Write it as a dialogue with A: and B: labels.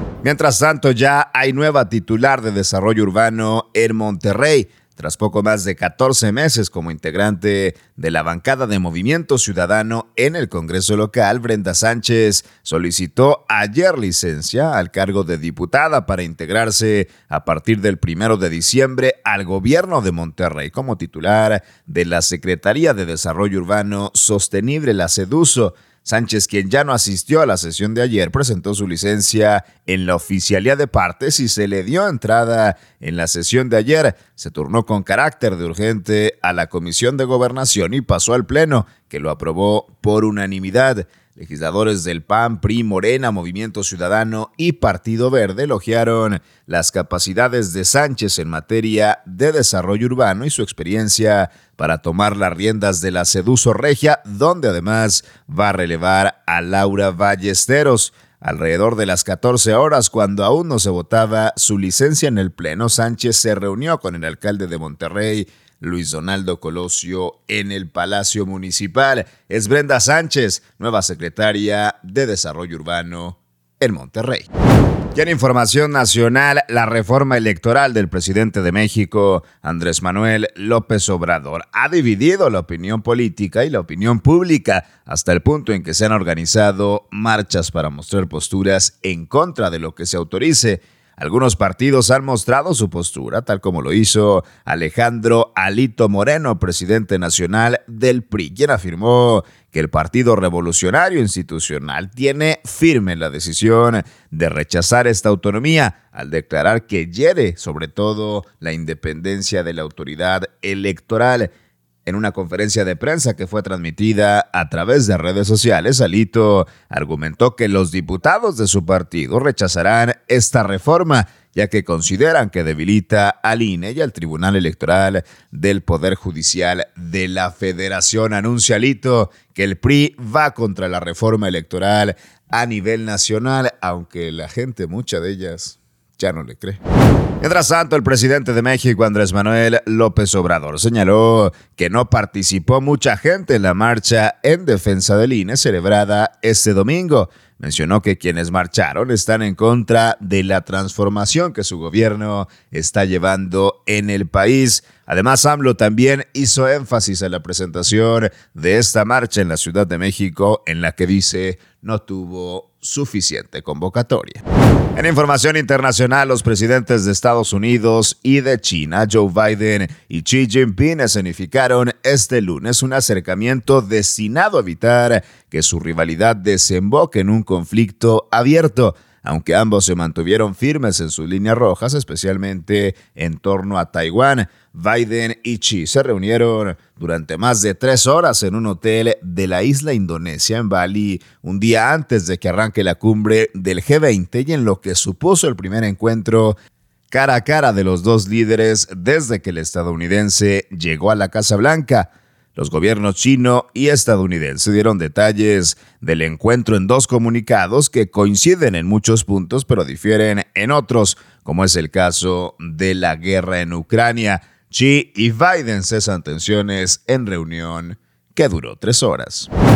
A: Mientras tanto, ya hay nueva titular de desarrollo urbano en Monterrey. Tras poco más de 14 meses como integrante de la bancada de Movimiento Ciudadano en el Congreso local, Brenda Sánchez solicitó ayer licencia al cargo de diputada para integrarse a partir del primero de diciembre al gobierno de Monterrey como titular de la Secretaría de Desarrollo Urbano Sostenible, la SEDUSO. Sánchez, quien ya no asistió a la sesión de ayer, presentó su licencia en la oficialía de partes y se le dio entrada en la sesión de ayer. Se turnó con carácter de urgente a la Comisión de Gobernación y pasó al Pleno, que lo aprobó por unanimidad. Legisladores del PAN, PRI, Morena, Movimiento Ciudadano y Partido Verde elogiaron las capacidades de Sánchez en materia de desarrollo urbano y su experiencia para tomar las riendas de la Seduso Regia, donde además va a relevar a Laura Ballesteros. Alrededor de las 14 horas, cuando aún no se votaba su licencia en el Pleno, Sánchez se reunió con el alcalde de Monterrey, Luis Donaldo Colosio en el Palacio Municipal. Es Brenda Sánchez, nueva secretaria de Desarrollo Urbano en Monterrey. Y en información nacional, la reforma electoral del presidente de México, Andrés Manuel López Obrador, ha dividido la opinión política y la opinión pública hasta el punto en que se han organizado marchas para mostrar posturas en contra de lo que se autorice algunos partidos han mostrado su postura, tal como lo hizo Alejandro Alito Moreno, presidente nacional del PRI, quien afirmó que el Partido Revolucionario Institucional tiene firme la decisión de rechazar esta autonomía al declarar que hiere sobre todo la independencia de la autoridad electoral. En una conferencia de prensa que fue transmitida a través de redes sociales, Alito argumentó que los diputados de su partido rechazarán esta reforma, ya que consideran que debilita al INE y al Tribunal Electoral del Poder Judicial de la Federación. Anuncia Alito que el PRI va contra la reforma electoral a nivel nacional, aunque la gente, mucha de ellas, ya no le cree. Mientras tanto, el presidente de México, Andrés Manuel López Obrador, señaló que no participó mucha gente en la marcha en defensa del INE celebrada este domingo. Mencionó que quienes marcharon están en contra de la transformación que su gobierno está llevando en el país. Además, AMLO también hizo énfasis en la presentación de esta marcha en la Ciudad de México, en la que dice no tuvo suficiente convocatoria. En información internacional, los presidentes de Estados Unidos y de China, Joe Biden y Xi Jinping, escenificaron este lunes un acercamiento destinado a evitar que su rivalidad desemboque en un conflicto abierto aunque ambos se mantuvieron firmes en sus líneas rojas, especialmente en torno a Taiwán. Biden y Xi se reunieron durante más de tres horas en un hotel de la isla Indonesia en Bali, un día antes de que arranque la cumbre del G20 y en lo que supuso el primer encuentro cara a cara de los dos líderes desde que el estadounidense llegó a la Casa Blanca. Los gobiernos chino y estadounidense dieron detalles del encuentro en dos comunicados que coinciden en muchos puntos pero difieren en otros, como es el caso de la guerra en Ucrania. Xi y Biden cesan tensiones en reunión que duró tres horas.